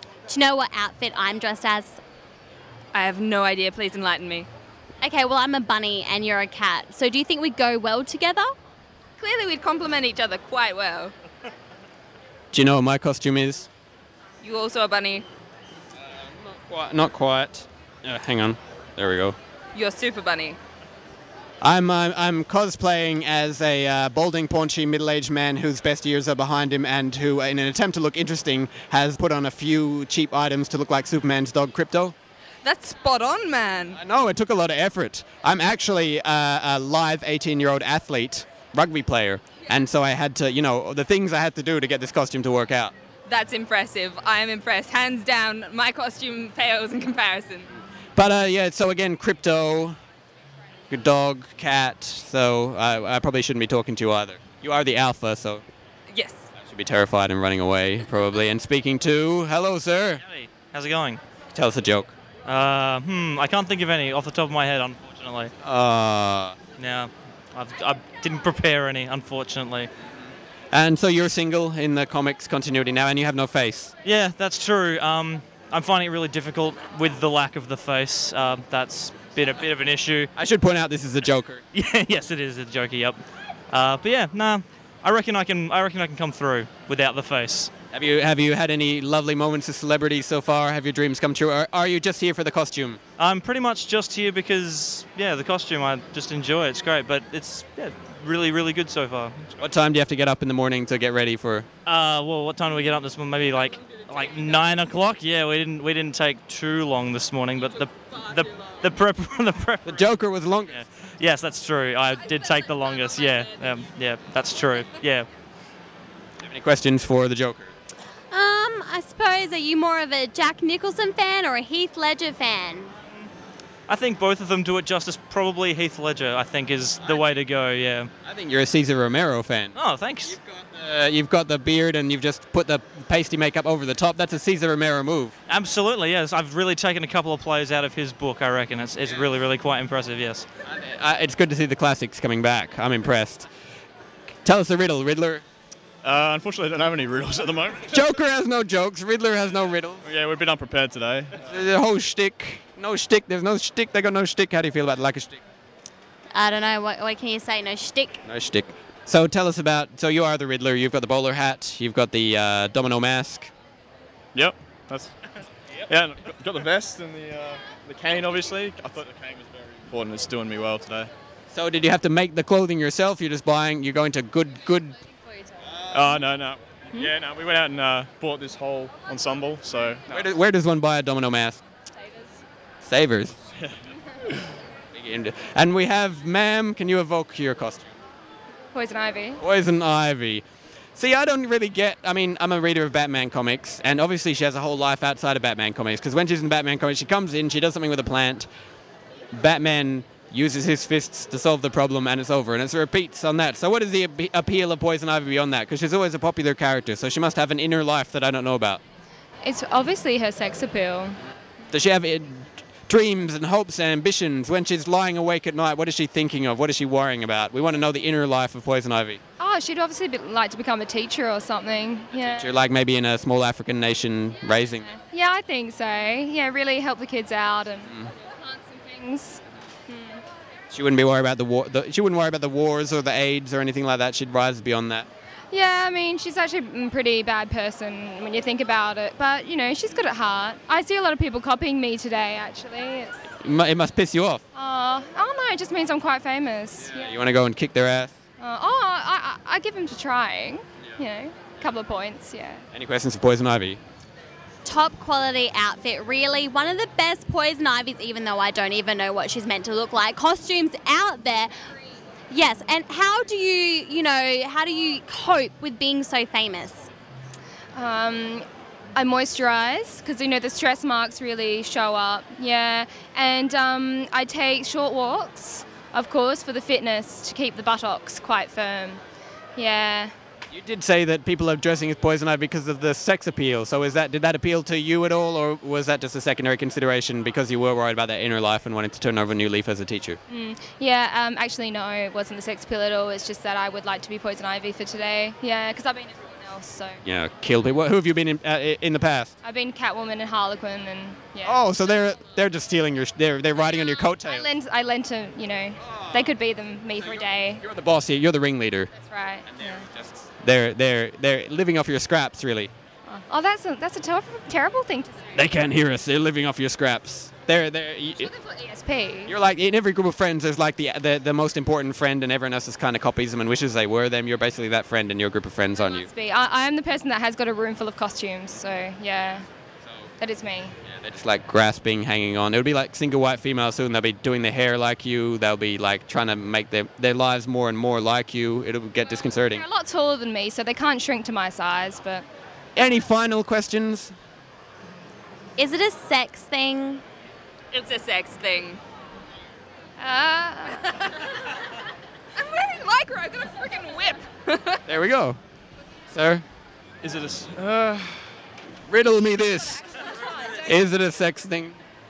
Do you know what outfit I'm dressed as? I have no idea. Please enlighten me. Okay, well, I'm a bunny and you're a cat. So do you think we go well together? Clearly, we'd complement each other quite well. Do you know what my costume is? You also a bunny. Quite, not quite. Uh, hang on. There we go. You're super bunny. I'm I'm, I'm cosplaying as a uh, balding, paunchy, middle-aged man whose best years are behind him, and who, uh, in an attempt to look interesting, has put on a few cheap items to look like Superman's dog Crypto. That's spot on, man. I know, it took a lot of effort. I'm actually a, a live 18 year old athlete, rugby player, and so I had to, you know, the things I had to do to get this costume to work out. That's impressive. I am impressed. Hands down, my costume pales in comparison. But uh, yeah, so again, crypto, good dog, cat, so uh, I, I probably shouldn't be talking to you either. You are the alpha, so Yes. I should be terrified and running away, probably. And speaking to, hello, sir. How's it going? Tell us a joke. Uh, hmm, I can't think of any off the top of my head, unfortunately. Uh, Yeah, I've, I didn't prepare any, unfortunately. and so you're single in the comics continuity now, and you have no face. Yeah, that's true. Um, I'm finding it really difficult with the lack of the face. Uh, that's been a bit of an issue. I should point out this is the Joker. Yeah, yes, it is a jokey. Yep. Uh, but yeah, nah. I reckon I can. I reckon I can come through without the face. Have you have you had any lovely moments with celebrities so far? Have your dreams come true? Or are you just here for the costume? I'm pretty much just here because yeah, the costume. I just enjoy it. It's great, but it's yeah, really, really good so far. What time do you have to get up in the morning to get ready for? Uh, well, what time do we get up this morning? Maybe like like nine o'clock. Yeah, we didn't we didn't take too long this morning, but the the the prep the prep. The Joker was longer. Yes, that's true. I did take the longest. Yeah, um, yeah, that's true. Yeah. Any questions for the Joker? Um, I suppose, are you more of a Jack Nicholson fan or a Heath Ledger fan? I think both of them do it justice. Probably Heath Ledger. I think is the way to go. Yeah. I think You're a Caesar Romero fan. Oh, thanks. Uh, you've got the beard and you've just put the pasty makeup over the top. That's a Caesar Romero move. Absolutely, yes. I've really taken a couple of plays out of his book. I reckon it's it's really, really quite impressive. Yes. Uh, it's good to see the classics coming back. I'm impressed. Tell us a riddle, Riddler. Uh, unfortunately, I don't have any riddles at the moment. Joker has no jokes. Riddler has no riddle. Yeah, we've been unprepared today. The whole shtick. No shtick. There's no shtick. They got no shtick. How do you feel about the lack of shtick? I don't know. What, what can you say? No shtick. No shtick. So tell us about. So you are the Riddler. You've got the bowler hat. You've got the uh, domino mask. Yep, that's. Yeah, and got- got the vest and the uh, the cane. Obviously, I thought the cane was very important. It's doing me well today. So did you have to make the clothing yourself? You're just buying. You're going to good, good. Oh no no. Yeah no, we went out and uh, bought this whole ensemble. So no. Where, do, where does one buy a domino mask? Savers. Savers. and we have, ma'am. Can you evoke your costume? Poison ivy. Poison Ivy. See, I don't really get. I mean, I'm a reader of Batman comics, and obviously she has a whole life outside of Batman comics. Because when she's in Batman comics, she comes in, she does something with a plant. Batman uses his fists to solve the problem, and it's over. And it repeats on that. So, what is the appe- appeal of Poison Ivy beyond that? Because she's always a popular character, so she must have an inner life that I don't know about. It's obviously her sex appeal. Does she have uh, dreams and hopes and ambitions when she's lying awake at night? What is she thinking of? What is she worrying about? We want to know the inner life of Poison Ivy. Oh, she'd obviously be, like to become a teacher or something. Yeah. You're like maybe in a small African nation raising. Yeah, I think so. Yeah, really help the kids out and plants and things. Hmm. She wouldn't be worried about the war. The, she wouldn't worry about the wars or the AIDS or anything like that. She'd rise beyond that. Yeah, I mean, she's actually a pretty bad person when you think about it, but you know, she's good at heart. I see a lot of people copying me today, actually. It's, It mu- It must piss you off. oh, oh no, it just means I'm quite famous. Yeah. You want to go and kick their ass. Uh, oh, I, I, I give him to trying. You know, a couple of points, yeah. Any questions for Poison Ivy? Top quality outfit, really. One of the best Poison Ivies, even though I don't even know what she's meant to look like. Costumes out there. Yes, and how do you, you know, how do you cope with being so famous? Um, I moisturize because you know the stress marks really show up. Yeah, and um, I take short walks, of course, for the fitness to keep the buttocks quite firm. Yeah. You did say that people are dressing as Poison Ivy because of the sex appeal. So is that did that appeal to you at all, or was that just a secondary consideration because you were worried about that inner life and wanted to turn over a new leaf as a teacher? Mm. Yeah. Um, actually, no, it wasn't the sex pill at all. It's just that I would like to be poison ivy for today. Yeah, because I've been everyone else. So Yeah, kill people. Who have you been in, uh, in the past? I've been Catwoman and Harlequin, and yeah. Oh, so they're they're just stealing your. They're they're riding on your I coattail. lent. I lent to you know. They could be them me for a day. You're The boss here. You're the ringleader. That's right. yeah. They're they're they're living off your scraps, really. Oh, that's a, that's a ter- terrible thing to say. They can't hear us. They're living off your scraps. They're they're. y- ESP. You're like in every group of friends. There's like the the, the most important friend, and everyone else just kind of copies them and wishes they were them. You're basically that friend, and your group of friends on you. ESP. I, I am the person that has got a room full of costumes, so yeah. That is me. They're just like grasping, hanging on. It would be like single white female soon. They'll be doing their hair like you. They'll be like trying to make their, their lives more and more like you. It'll get disconcerting. They're a lot taller than me, so they can't shrink to my size, but Any final questions? Is it a sex thing? It's a sex thing. Uh, I'm wearing lycra. I've got a freaking whip. There we go. Sir? Is it a. s- Uh, Riddle me this. Is it a sex thing?